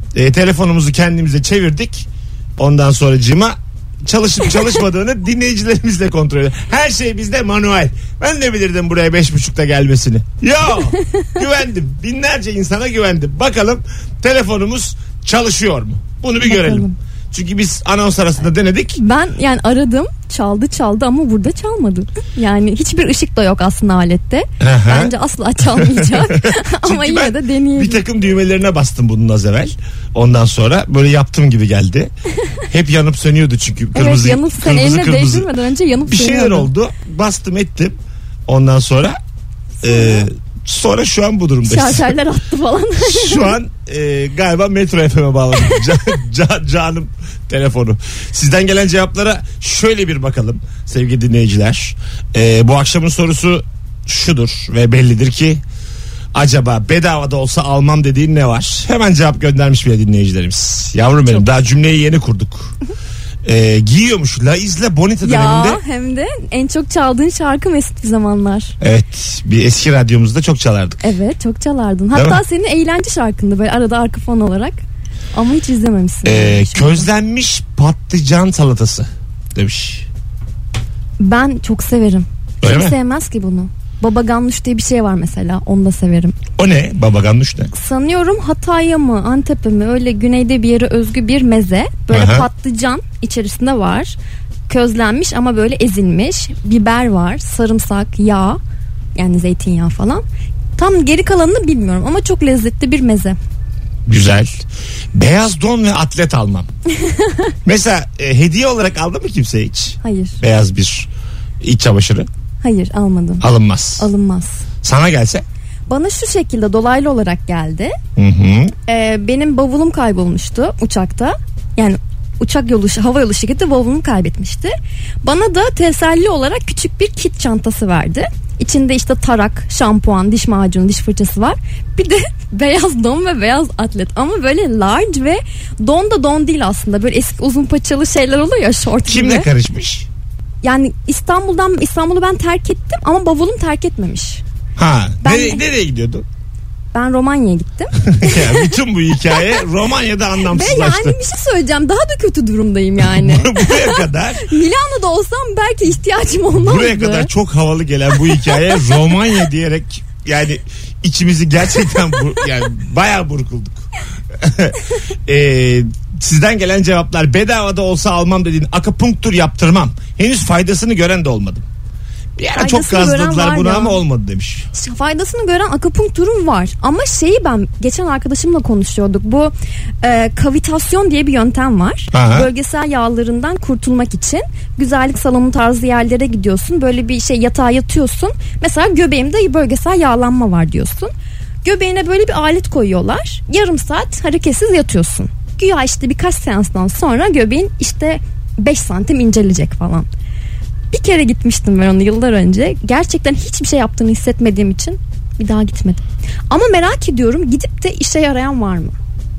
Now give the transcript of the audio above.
E, telefonumuzu kendimize çevirdik. Ondan sonracığıma çalışıp çalışmadığını dinleyicilerimizle kontrol ediyor. Her şey bizde manuel. Ben de bilirdim buraya beş buçukta gelmesini. Yo güvendim. Binlerce insana güvendim. Bakalım telefonumuz çalışıyor mu? Bunu bir görelim. Bakalım. Çünkü biz anons arasında denedik. Ben yani aradım çaldı çaldı ama burada çalmadı. Yani hiçbir ışık da yok aslında alette. Aha. Bence asla çalmayacak. ama Çünkü ben yine de deneyelim. Bir takım düğmelerine bastım bunun az evvel. Ondan sonra böyle yaptığım gibi geldi. Hep yanıp sönüyordu çünkü. Kırmızı, evet yanıp sen kırmızı, eline kırmızı. değdirmeden önce yanıp bir şeyler sönüyordu. oldu. Bastım ettim. Ondan sonra e, sonra şu an bu durumdayız. Şarşerler attı falan. şu an e, galiba Metro FM'e bağladım. Ca- ca- canım telefonu. Sizden gelen cevaplara şöyle bir bakalım sevgili dinleyiciler. E, bu akşamın sorusu şudur ve bellidir ki acaba bedava da olsa almam dediğin ne var? Hemen cevap göndermiş bile dinleyicilerimiz. Yavrum benim daha cümleyi yeni kurduk. E, giyiyormuş La Isla Bonita döneminde. ya hem de en çok çaldığın şarkı Mesut bir zamanlar. Evet bir eski radyomuzda çok çalardık. Evet çok çalardın. Değil Hatta mi? senin eğlence şarkındı böyle arada arka fon olarak. Ama hiç izlememişsin. Ee, Yani şu anda. közlenmiş patlıcan salatası demiş. Ben çok severim. Öyle Kim mi? sevmez ki bunu. Baba ganoush diye bir şey var mesela. Onu da severim. O ne? Baba ganoush ne? Sanıyorum Hatay'a mı Antep'e mi öyle güneyde bir yere özgü bir meze. Böyle Aha. patlıcan içerisinde var. Közlenmiş ama böyle ezilmiş. Biber var, sarımsak, yağ yani zeytinyağı falan. Tam geri kalanını bilmiyorum ama çok lezzetli bir meze. Güzel. Beyaz don ve atlet almam. Mesela e, hediye olarak aldı mı kimse hiç? Hayır. Beyaz bir iç çamaşırı Hayır almadım. alınmaz. Alınmaz. Sana gelse. Bana şu şekilde dolaylı olarak geldi. Hı hı. Ee, benim bavulum kaybolmuştu uçakta. Yani uçak yolu hava yolu şirketi bavulumu kaybetmişti. Bana da teselli olarak küçük bir kit çantası verdi. İçinde işte tarak, şampuan, diş macunu, diş fırçası var. Bir de beyaz don ve beyaz atlet ama böyle large ve don da don değil aslında. Böyle eski uzun paçalı şeyler oluyor ya şort gibi. Kimle karışmış? Yani İstanbul'dan İstanbul'u ben terk ettim ama bavulum terk etmemiş. Ha. Ben- Nereye, nereye gidiyordun? Ben Romanya'ya gittim. Ya bütün bu hikaye Romanya'da Ve anlamsızlaştı. yani bir şey söyleyeceğim. Daha da kötü durumdayım yani. Buraya kadar Milano'da olsam belki ihtiyacım olmazdı. buraya kadar çok havalı gelen bu hikaye Romanya diyerek yani içimizi gerçekten bu, yani bayağı burkulduk. Ee, sizden gelen cevaplar bedavada olsa almam dediğin akapunktur yaptırmam. Henüz faydasını gören de olmadım. Bir ara çok Faydasını gören gazladılar var bunu ya. ama olmadı demiş. Faydasını gören akupunkturun var. Ama şeyi ben geçen arkadaşımla konuşuyorduk. Bu e, kavitasyon diye bir yöntem var. Aha. Bölgesel yağlarından kurtulmak için güzellik salonu tarzı yerlere gidiyorsun. Böyle bir şey yatağa yatıyorsun. Mesela göbeğimde bölgesel yağlanma var diyorsun. Göbeğine böyle bir alet koyuyorlar. Yarım saat hareketsiz yatıyorsun. Güya işte birkaç seanstan sonra göbeğin işte 5 santim incelecek falan. Bir kere gitmiştim ben onu yıllar önce. Gerçekten hiçbir şey yaptığını hissetmediğim için bir daha gitmedim. Ama merak ediyorum gidip de işe yarayan var mı?